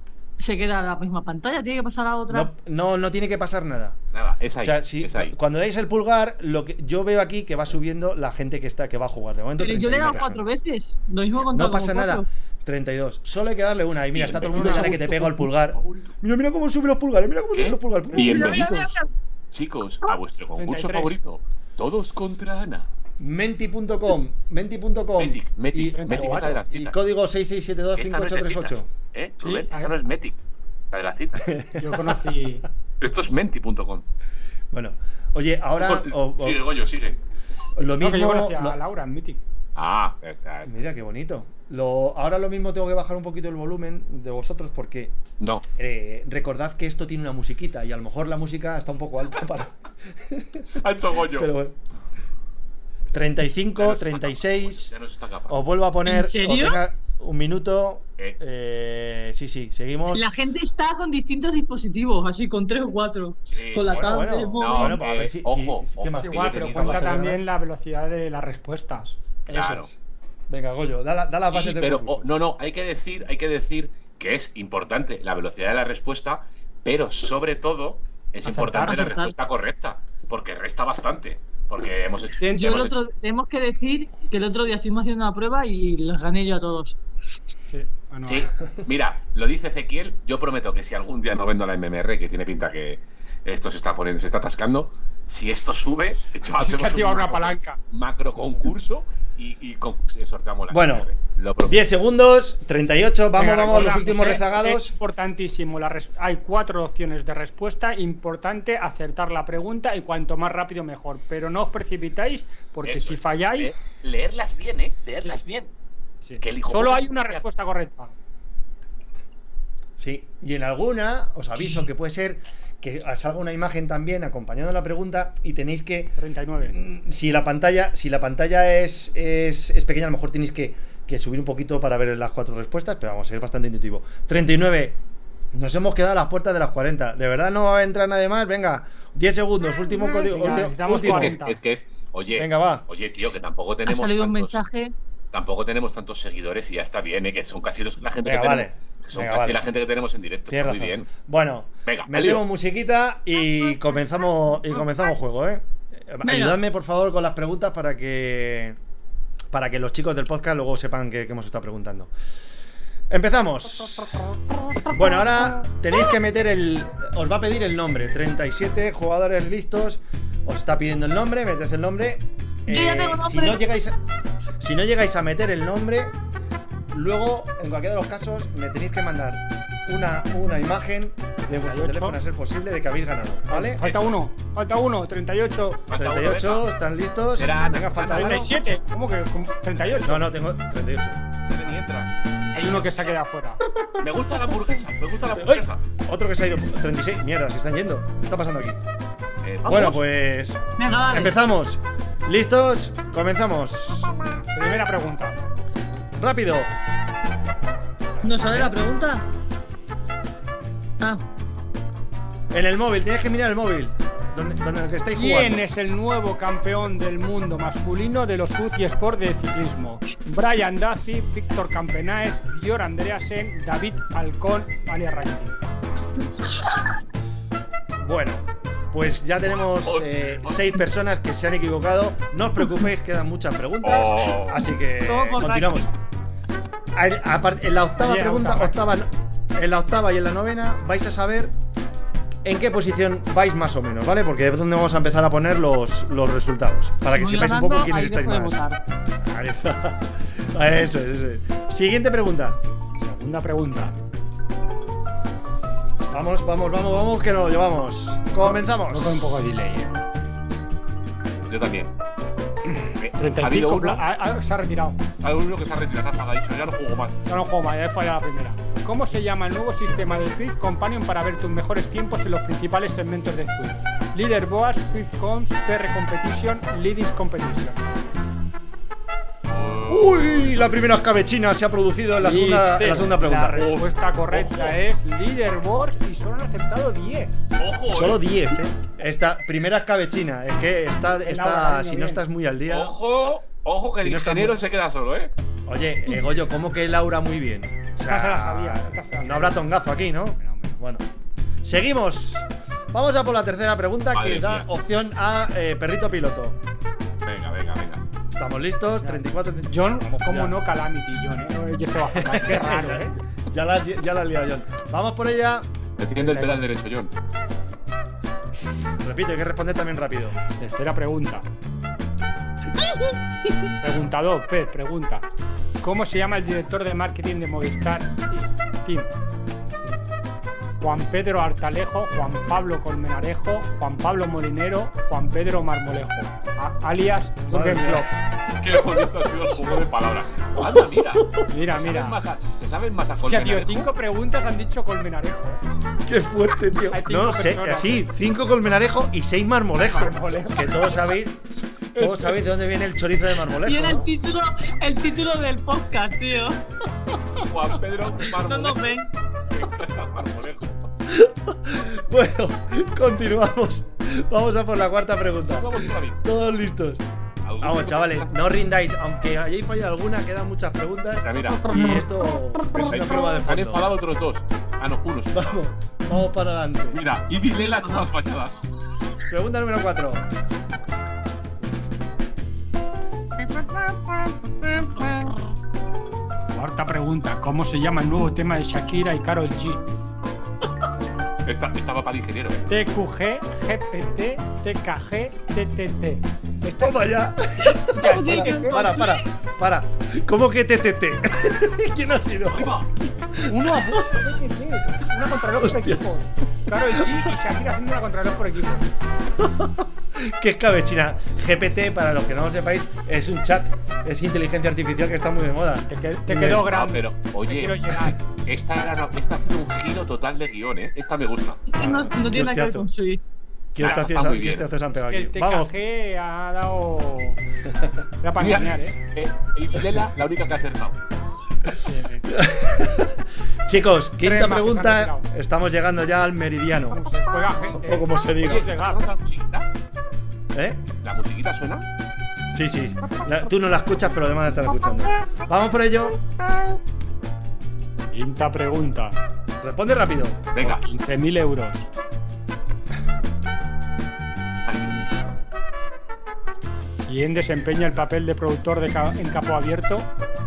se queda la misma pantalla, tiene que pasar a otra. No, no, no tiene que pasar nada. Nada, es ahí. o sea, si, es ahí. cuando dais el pulgar, lo que yo veo aquí que va subiendo la gente que está que va a jugar. De momento Pero yo le he 31 dado cuatro personas. veces. Lo mismo con No pasa nada. 32. Solo hay que darle una. Y mira, está todo el mundo y Bienvenidos sale a que te vuestro pega el pulgar. concurso favorito. Mira, mira cómo suben los pulgares. Mira cómo ¿Qué? suben los pulgares. Bienvenidos, chicos, a vuestro concurso 33. favorito. Todos contra Ana. Menti.com. Menti.com. Metic, Y, Metic, Metic es la de las y citas. código Esta no es de citas, 667258338. ¿eh? Sí, Rubén, a esta ver. no es Metic, la de las citas. Yo conocí. Esto es menti.com. Bueno, oye, ahora o- o- Sigue, Goyo, sigue. lo No, que mismo. yo conocí a lo- Laura en Mythic. Ah, esa es. mira qué bonito. Lo, ahora lo mismo tengo que bajar un poquito el volumen de vosotros porque No, eh, recordad que esto tiene una musiquita y a lo mejor la música está un poco alta para. ha hecho Goyo. Pero bueno. Ya 35, nos está escapando, 36. Ya nos está escapando. Os vuelvo a poner. ¿En serio? os deja un minuto. Eh. Eh, sí, sí, seguimos. La gente está con distintos dispositivos, así con tres o cuatro. Sí, con la bueno, Bueno, tablet, bueno, móvil. no, bueno, para eh, ver si. ojo, si- si- ¿qué ojo, más? Es que igual, yo he pero tenido cuenta bastante también la velocidad de las respuestas. Eso Claro. es. Venga, Goyo, da, la, da las Sí, bases del pero concurso. oh, no, no, hay que decir, hay que decir que es importante la velocidad de la respuesta, pero sobre todo es Acertar, importante la acertar. respuesta correcta, porque resta bastante, porque hemos hecho, Bien, ya Yo el hemos hecho- otro, tenemos que decir que el otro día estuvimos haciendo una prueba y los gané yo a todos. Sí, bueno, Sí, mira, lo dice Ezequiel, yo prometo que si algún día no vendo la MMR, que tiene pinta que esto se está poniendo, se está atascando, si esto sube, hecho, Hay hacemos que activar un una macro- palanca. macro concurso y, y con- eh, sorteamos la Bueno, MMR. Lo prometo. 10 segundos, 38. Vamos, Venga, vamos, los recordamos, últimos eh, rezagados. Es importantísimo. la res- Hay cuatro opciones de respuesta. Importante acertar la pregunta y cuanto más rápido mejor. Pero no os precipitáis porque Eso si es. falláis, Le- leerlas bien, ¿eh? Leerlas bien. sí. que el hijo solo puta- hay una respuesta correcta. Sí, y en alguna os aviso que puede ser que salga una imagen también acompañando la pregunta y tenéis que 39. Mm, si la pantalla, si la pantalla es, es, es pequeña, a lo mejor tenéis que, que subir un poquito para ver las cuatro respuestas, pero vamos, es bastante intuitivo. 39. Nos hemos quedado a las puertas de las 40. ¿De verdad no va a entrar nadie más? Venga, 10 segundos, último código. Venga, ulti- necesitamos último. Es que es, es que es- oye, Venga, va. oye, tío, que tampoco Ha tenemos salido un tantos- mensaje. tampoco tenemos tantos seguidores y ya está bien, ¿eh? que son casi los- la gente Venga, que vale. tenemos, que son Venga, casi vale. la gente que tenemos en directo. Tienes Está muy razón. bien. Bueno, Venga, metemos al lío. musiquita y comenzamos, y comenzamos juego, ¿eh? Eh, Venga. Ayudadme, por favor, con las preguntas para que. Para que los chicos del podcast luego sepan que, que hemos estado preguntando. Empezamos. Bueno, ahora tenéis que meter el. Os va a pedir el nombre. 37 jugadores listos. Os está pidiendo el nombre, meted el nombre. Eh, Yo ya tengo si nombre. no llegáis a- si no llegáis a meter el nombre, Luego, en cualquiera de los casos, me tenéis que mandar una, una imagen de vuestro 38. teléfono, a ser posible, de que habéis ganado, ¿vale? Falta Eso. uno, falta uno, 38, Falta uno, 38, ¿están listos? Será Ana, Venga, falta Ana, uno. 37. ¿Cómo que con 38? No, no, tengo 38. venga, se ven y entran. Hay uno que se ha quedado fuera. Me gusta la hamburguesa, me gusta la ¡Ay! hamburguesa. Otro que se ha ido. 36. Mierda, se están yendo. ¿Qué está pasando aquí? Eh, vamos. Bueno, pues. Venga, vale. Empezamos. ¿Listos? Comenzamos. Primera pregunta. Rápido. ¿No sale la pregunta? Ah, En el móvil, tenéis que mirar el móvil. Donde, donde que estáis ¿Quién jugando. es el nuevo campeón del mundo masculino de los UCI Sport de ciclismo? Brian Duffy, Víctor Campenaes, Dior Andreasen, David Alcón, Alia Rayani. Bueno, pues ya tenemos eh, seis personas que se han equivocado. No os preocupéis, quedan muchas preguntas. Oh. Así que Todo por continuamos. A- a par- en la octava Ayer, pregunta, octava, octava. en la octava y en la novena vais a saber en qué posición vais más o menos, ¿vale? Porque es donde vamos a empezar a poner los, los resultados. Para que Si voy sepáis un ganando, poco quiénes ahí estáis dejo de más. votar. Ahí está. Eso es, eso es. Siguiente pregunta. Segunda pregunta. Vamos, vamos, vamos, vamos, que nos lo llevamos. Comenzamos. Creo que hay un poco de delay. ¿eh? Yo también. Eh, Ha 35 habido pla- uno, ah, ah, se ha retirado. ha habido uno que se ha retirado, se ha apagado, ha dicho, ya no juego más. Ya no juego más, ya he fallado la primera. ¿Cómo se llama el nuevo sistema de Swift Companion para ver tus mejores tiempos en los principales segmentos de Swift? Leaderboard, Swift Cons, TR Competition, Leadings Competition. Uy, la primera escabechina se ha producido en la segunda, en la segunda La pregunta. respuesta correcta Ojo. es Leaderboard y solo han aceptado 10. Ojo, eh. Solo 10, ¿eh? Esta primera escabechina. Es que está, está, cariño, si no bien. estás muy al día. Oh. Ojo, ojo que Si el no está ingeniero muy- se queda solo, ¿eh? Oye, eh, Goyo, ¿cómo que Laura muy bien? O Esta se la sabía, esta se la no sabía. habrá tongazo aquí, ¿no? Bueno, seguimos. Vamos a por la tercera pregunta Madre que da mía. opción a eh, perrito piloto. Venga, venga, venga. Estamos listos, 34, 34. John, Vamos, ¿cómo ya. Ah, no Calamity, John? eh? Oye, se va a jugar, qué raro, ¿eh? Ya la, ya la he liado, John. Vamos por ella. Defiende el pedal derecho, John. Repito, hay que responder también rápido. Tercera pregunta. Preguntador, P, pregunta. ¿Cómo se llama el director de marketing de Movistar y- Team? Juan Pedro Artalejo, Juan Pablo Colmenarejo, Juan Pablo Molinero, Juan Pedro Marmolejo, a- alias Madre Jürgen mía. Klopp. Qué bonito ha sido el juego de palabras. Anda, mira. Mira, se mira. Pues Saben más a, se saben más a Hostia, tío, Colmenarejo. cinco preguntas han dicho Colmenarejo. Qué fuerte, tío. Hay cinco No sé, personas. sí, cinco colmenarejo y seis marmolejos. Marmolejo. Que todos sabéis, todos sabéis de dónde viene el chorizo de marmolejo. Y era el ¿no? título, el título del podcast, tío. Juan Pedro No Marmolejo. nos ven. Marmolejo. Bueno, continuamos. Vamos a por la cuarta pregunta. Vamos, Javi. Todos listos. Algún- Vamos, chavales, no rindáis. Aunque hayáis fallado alguna, quedan muchas preguntas. Mira, mira. Y esto es una prueba de Han fondo. enfadado otros dos. Ah, no, uno. sí. Vamos, vamos para adelante. Mira, y dile las todas falladas. Pregunta número 4. Cuarta pregunta. ¿Cómo se llama el nuevo tema de Shakira y Karol G? Esta, esta va para el ingeniero, eh. TQG, GPT, TKG, TTT. Esta Toma ya. Sí, que- Para, para, para. ¿Cómo que TTT? ¿Quién ha sido? Ahí va. Uno a punto, sí, sí, sí. Una contrarreloj por equipos. Claro, sí, y Shakira haciendo una contrarreloj por equipos. ¿Qué es cabechina? GPT, para los que no lo sepáis, es un chat. Es inteligencia artificial que está muy de moda. Te, que- te Bien. quedó Ah, grande. pero, Te quiero oye, llenar. esta, era, una- esta ha sido un giro total de guión, eh. Esta me gusta. No, no tiene nada que ver con Sui. ¿Qué os Ah, hace está muy qué bien. hostiazos han pegado Que el aquí? TKG Vamos, ha dado. Era para Mira, engañar, eh. eh, Y Vilela, la única que ha acertado. chicos, quinta Tres más, que se pregunta. han retirado. Estamos llegando ya al meridiano. Como se juega gente. eh. O como se diga. Oye, ¿te suena la musiquita? ¿Eh? ¿La musiquita suena? Sí, sí. La- tú no la escuchas, pero además la están escuchando. Vamos por ello. Quinta pregunta. Responde rápido. Venga. 15.000 euros. Ay, Dios mío. ¿Quién desempeña el papel de productor de ca- en capo abierto?